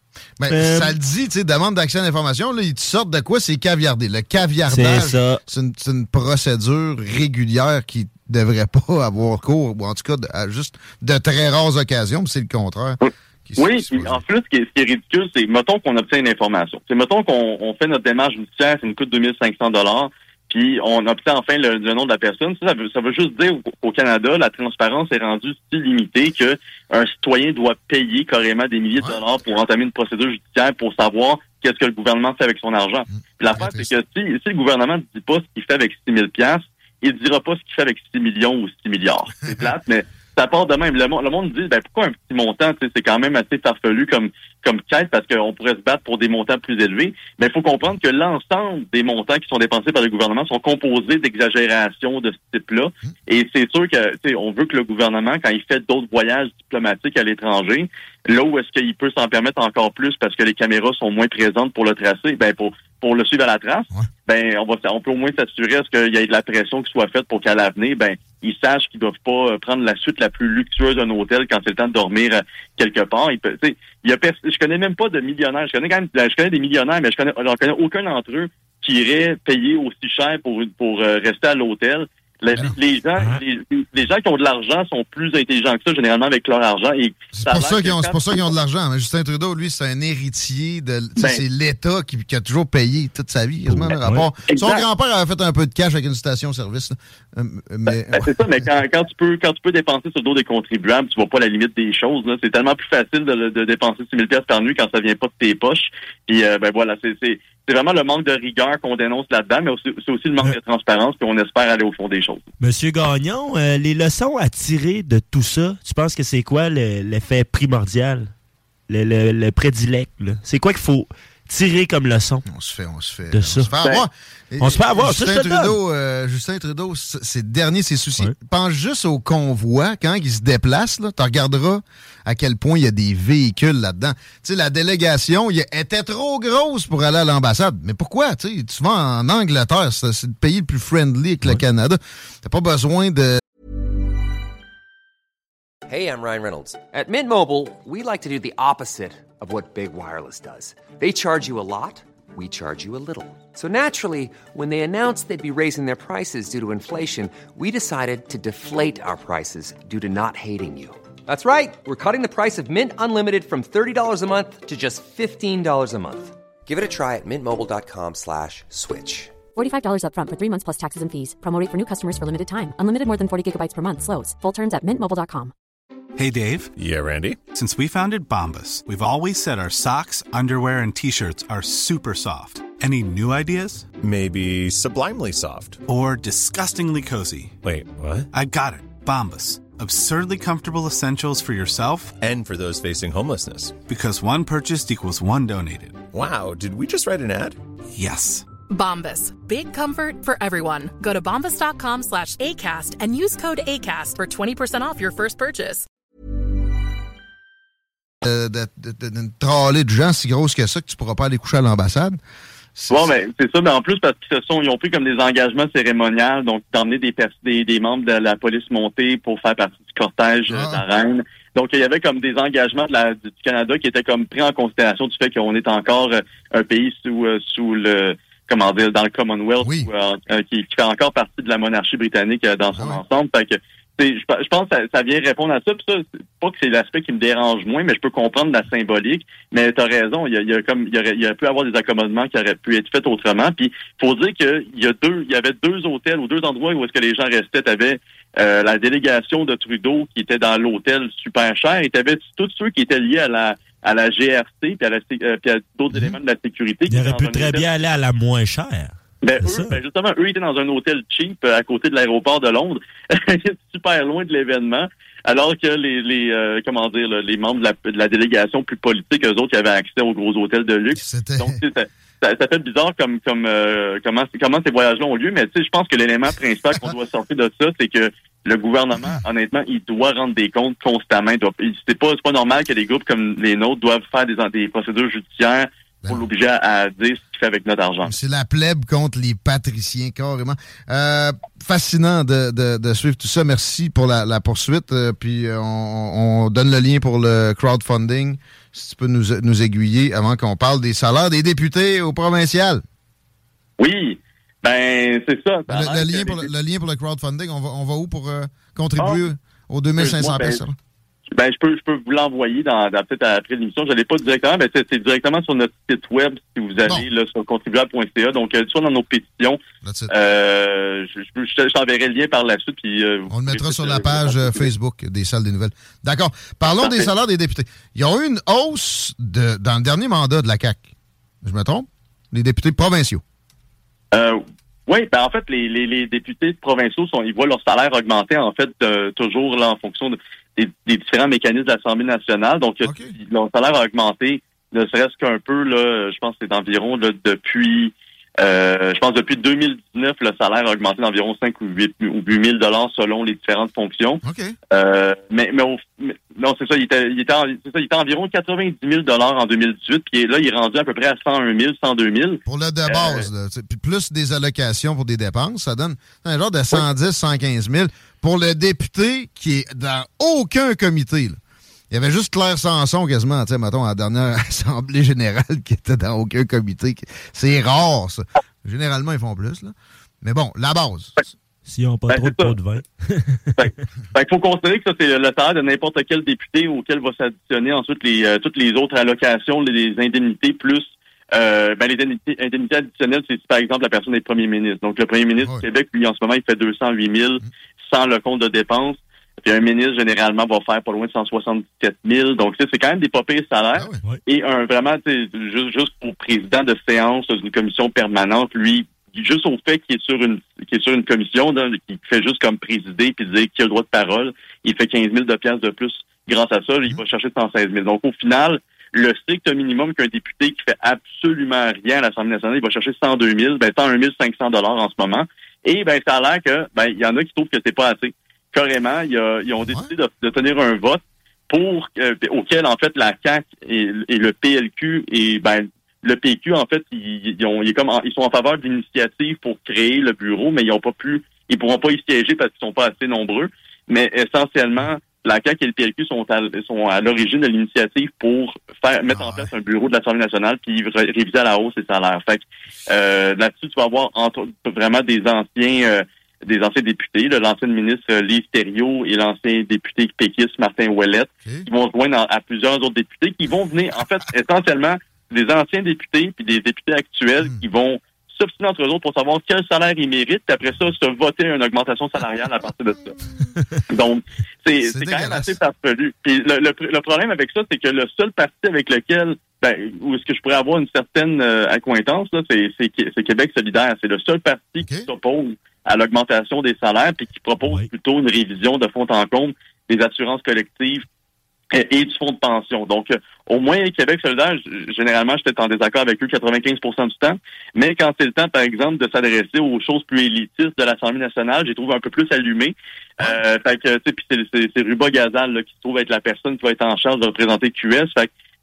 ben, euh, ça le dit, tu sais, demande d'accès à l'information, là, ils te sortent de quoi? C'est caviardé. Le caviardage, C'est ça. c'est une, c'est une procédure régulière qui devrait pas avoir cours, ou en tout cas, de- à juste de très rares occasions, puis c'est le contraire. Oui, puis passe. en plus, ce qui est, ce qui est ridicule, c'est, mettons qu'on obtient une information. C'est, mettons qu'on on fait notre démarche judiciaire, ça nous coûte 2500 dollars, puis on obtient enfin le, le nom de la personne. Ça, ça veut, ça veut juste dire qu'au Canada, la transparence est rendue si limitée que un citoyen doit payer carrément des milliers de dollars pour entamer une procédure judiciaire pour savoir qu'est-ce que le gouvernement fait avec son argent. Puis l'affaire, Très c'est que si, si le gouvernement ne dit pas ce qu'il fait avec 6 000 il ne dira pas ce qu'il fait avec 6 millions ou 6 milliards. C'est plate, mais ça part de même. Le, monde- le monde dit, ben, pourquoi un petit montant? C'est quand même assez farfelu comme, comme quête parce qu'on pourrait se battre pour des montants plus élevés. Mais il faut comprendre que l'ensemble des montants qui sont dépensés par le gouvernement sont composés d'exagérations de ce type-là. Et c'est sûr que, tu sais, on veut que le gouvernement, quand il fait d'autres voyages diplomatiques à l'étranger, là où est-ce qu'il peut s'en permettre encore plus parce que les caméras sont moins présentes pour le tracer, ben, pour, pour le suivre à la trace, Ouais. ben, on va, on peut au moins s'assurer à ce qu'il y ait de la pression qui soit faite pour qu'à l'avenir, ben, ils sachent qu'ils doivent pas euh, prendre la suite la plus luxueuse d'un hôtel quand c'est le temps de dormir euh, quelque part. Il peut, il y a je connais même pas de millionnaires. Je connais quand même, je connais des millionnaires, mais je connais, connais aucun d'entre eux qui irait payer aussi cher pour, pour euh, rester à l'hôtel. Ben les gens, Hein? les, les gens qui ont de l'argent sont plus intelligents que ça, généralement, avec leur argent. C'est pour, ça qu'ils ont, quand- de l'argent. Mais Justin Trudeau, lui, c'est un héritier de. Ben- c'est l'État qui, qui a toujours payé toute sa vie, rapport. Son grand-père avait fait un peu de cash avec une station-service. Euh, mais. Ben, c'est ça, mais quand, quand tu peux quand tu peux dépenser sur le dos des contribuables, tu vois pas la limite des choses. C'est tellement plus facile de, de dépenser 6 000 par nuit quand ça vient pas de tes poches. Puis euh, ben voilà, c'est c'est vraiment le manque de rigueur qu'on dénonce là-dedans, mais c'est aussi le manque de transparence, puis on espère aller au fond des choses. Monsieur Gagnon, euh, les leçons à tirer de tout ça, tu penses que c'est quoi le- l'effet primordial, le, le, le prédilect? C'est quoi qu'il faut tirer comme leçon? On se fait, on se fait. De on ça. se fait avoir. on se fait avoir, ça, Justin je te donne. Trudeau, euh, Justin Trudeau, c- c'est le dernier de ses soucis. Ouais. Pense juste au convoi, quand il se déplace, là, tu regarderas à quel point il y a des véhicules là-dedans. Tu sais, la délégation il était trop grosse pour aller à l'ambassade. Mais pourquoi? Tu vas en Angleterre, c'est c'est le pays le plus friendly avec le Canada. T'as pas besoin de Hey, I'm Ryan Reynolds. At Mint Mobile, we like to do the opposite of what Big Wireless does. They charge you a lot, we charge you a little. So naturally, when they announced they'd be raising their prices due to inflation, we decided to deflate our prices due to not hating you. That's right. We're cutting the price of Mint Unlimited from $30 a month to just $15 a month. Give it a try at mintmobile.com slash switch. $45 upfront for three months plus taxes and fees. Promo for new customers for limited time. Unlimited more than 40 gigabytes per month. Slows. Full terms at mintmobile.com. Hey, Dave. Yeah, Randy. Since we founded Bombus, we've always said our socks, underwear, and t shirts are super soft. Any new ideas? Maybe sublimely soft. Or disgustingly cozy. Wait, what? I got it. Bombus. Absurdly comfortable essentials for yourself and for those facing homelessness. Because one purchased equals one donated. Wow, did we just write an ad? Yes. Bombas. Big comfort for everyone. Go to bombas.com slash ACAST and use code ACAST for 20% off your first purchase. Euh, D'une tralée de gens si grosse que ça que tu pourras pas aller coucher à l'ambassade. Bon, mais c'est ça, mais en plus, parce qu'ils sont, ils ont pris comme des engagements cérémoniaux, donc d'emmener des, des, des, membres de la police montée pour faire partie du cortège ah. de la reine. Donc, il y avait comme des engagements de la, du Canada qui étaient comme pris en considération du fait qu'on est encore euh, un pays sous, euh, sous le, comment dire, dans le Commonwealth, euh, qui, qui, fait encore partie de la monarchie britannique dans son ah ensemble. Fait que je, pense que ça, vient répondre à ça. Puis ça, pas que c'est l'aspect qui me dérange moins, mais je peux comprendre la symbolique. Mais tu as raison, il y a, comme il y, aurait, il y a pu avoir des accommodements qui auraient pu être faits autrement. Puis faut dire qu'il y a deux, il y avait deux hôtels ou deux endroits où est-ce que les gens restaient. Tu avais euh, la délégation de Trudeau qui était dans l'hôtel super cher, et tu avais tous ceux qui étaient liés à la à la GRC puis à, la, euh, puis à d'autres mm-hmm. éléments de la sécurité. Il aurait pu très bien aller à la moins chère. Ben, eux, ben, justement, eux étaient dans un hôtel cheap euh, à côté de l'aéroport de Londres, super loin de l'événement, alors que les, les euh, comment dire, les membres de la, de la, délégation plus politique, eux autres, qui avaient accès aux gros hôtels de luxe. Donc, ça, ça, fait bizarre comme comme euh, comment comment ces voyages-là ont lieu, mais tu sais, je pense que l'élément principal qu'on doit sortir de ça, c'est que le gouvernement, honnêtement, il doit rendre des comptes constamment. C'est pas, pas normal que des groupes comme les nôtres doivent faire des, des procédures judiciaires pour ben l'obliger à dire ce qu'il fait avec notre argent. C'est la plèbe contre les patriciens, carrément. Euh, fascinant de, de, de, suivre tout ça. Merci pour la, la poursuite. Euh, puis euh, on, on, donne le lien pour le crowdfunding. Si tu peux nous, nous aiguiller avant qu'on parle des salaires des députés au provincial. Oui, ben c'est ça. le, lien pour le, lien pour le crowdfunding, on va, on va où pour euh, contribuer ah. aux 2500 ben, personnes? Ben, je peux, je peux vous l'envoyer dans, dans peut-être après l'émission. Je l'ai pas directement, mais c'est directement sur notre site web si vous allez là, sur contribuable.ca. Donc, euh, soit dans nos pétitions. Euh, je, je, je t'enverrai le lien par la suite. Puis, euh, On le mettra sur la page euh, Facebook des salles des nouvelles. D'accord. Parlons des salaires des députés. Il y a eu une hausse de, dans le dernier mandat de la CAC. Je me trompe? Les députés provinciaux. Euh, oui, ben en fait, les, les, les, députés provinciaux sont, ils voient leur salaire augmenter en fait toujours là en fonction de, des, différents mécanismes de l'Assemblée nationale. Donc, leur salaire a augmenté, ne serait-ce qu'un peu, là, je pense que c'est d'environ depuis euh, je pense depuis 2019, le salaire a augmenté d'environ 5 ou 8 ou 8 000 dollars selon les différentes fonctions. Euh, mais, mais, non, c'est ça, il était, il était, c'est ça, il était environ 90 000 dollars en 2018, puis là, il est rendu à peu près à 101 000, 102 000. Pour le de base, euh, puis plus des allocations pour des dépenses, ça donne un genre de 110, 115 000 pour le député qui est dans aucun comité. Là. Il y avait juste Claire Sanson quasiment, tu sais, mettons, à la dernière Assemblée générale qui était dans aucun comité. C'est rare, ça. Généralement, ils font plus, là. Mais bon, la base. S'ils n'ont pas ben, trop de pots de vin. Il faut considérer que ça, c'est le salaire de n'importe quel député auquel va s'additionner ensuite les, euh, toutes les autres allocations, les, indemnités, plus euh, ben, les indemnités, additionnelles, c'est par exemple la personne des premiers ministres. Donc, le premier ministre du Québec, lui, en ce moment, il fait 208 000 sans le compte de dépenses. Puis un ministre, généralement, va faire pas loin de 177 000. Donc, c'est quand même des pas salaires. Ah Et un vraiment, juste, juste pour président de séance d'une commission permanente, lui, juste au fait qu'il est sur une qui est sur une commission, qui fait juste comme présider puis dire qu'il a le droit de parole, il fait 15 000 de pièces de plus grâce à ça, il va chercher 116 000. Donc, au final, le strict minimum qu'un député qui fait absolument rien à l'Assemblée nationale, il va chercher 102 000, ben 101 500 dollars en ce moment. Et ben ça a l'air que ben il y en a qui trouvent que c'est pas assez carrément, ils ont décidé de, tenir un vote pour euh, auquel en fait la CAC et, le PLQ et ben le PQ en fait ils, ont, comme ils sont en faveur d'initiatives pour créer le bureau, mais ils ont pas pu, ils pourront pas y siéger parce qu'ils sont pas assez nombreux. Mais essentiellement, la CAQ et le PLQ sont à, sont à l'origine de l'initiative pour faire mettre en place un bureau de l'Assemblée nationale puis réviser à la hausse les salaires. Fait euh, là-dessus, tu vas avoir entre, vraiment des anciens euh, des anciens députés, l'ancien ministre euh, Lise Thériault et l'ancien député péquiste Martin Ouellette, qui vont se joindre à, plusieurs autres députés qui vont venir, en fait, essentiellement, des anciens députés puis des députés actuels hmm. qui vont s'obstiner entre eux autres pour savoir quel salaire ils méritent, puis après ça, se voter une augmentation salariale à partir de ça. Donc, c'est quand même assez farfelu. Puis le, le, le problème avec ça, c'est que le seul parti avec lequel ben, où est-ce que je pourrais avoir une certaine euh, accointance, c'est Québec solidaire. C'est le seul parti qui s'oppose à l'augmentation des salaires puis qui propose plutôt une révision de fond en comble des assurances collectives et, du fonds de pension. Donc, euh, au moins, Québec solidaire, généralement, j'étais en désaccord avec eux 95% du temps. Mais quand c'est le temps, par exemple, de s'adresser aux choses plus élitistes de l'Assemblée nationale, j'ai trouvé un peu plus allumé. Euh, fait que, tu sais, puis c'est, c'est, c'est Ruba Gazal là, qui se trouve être la personne qui va être en charge de représenter QS. Fait que,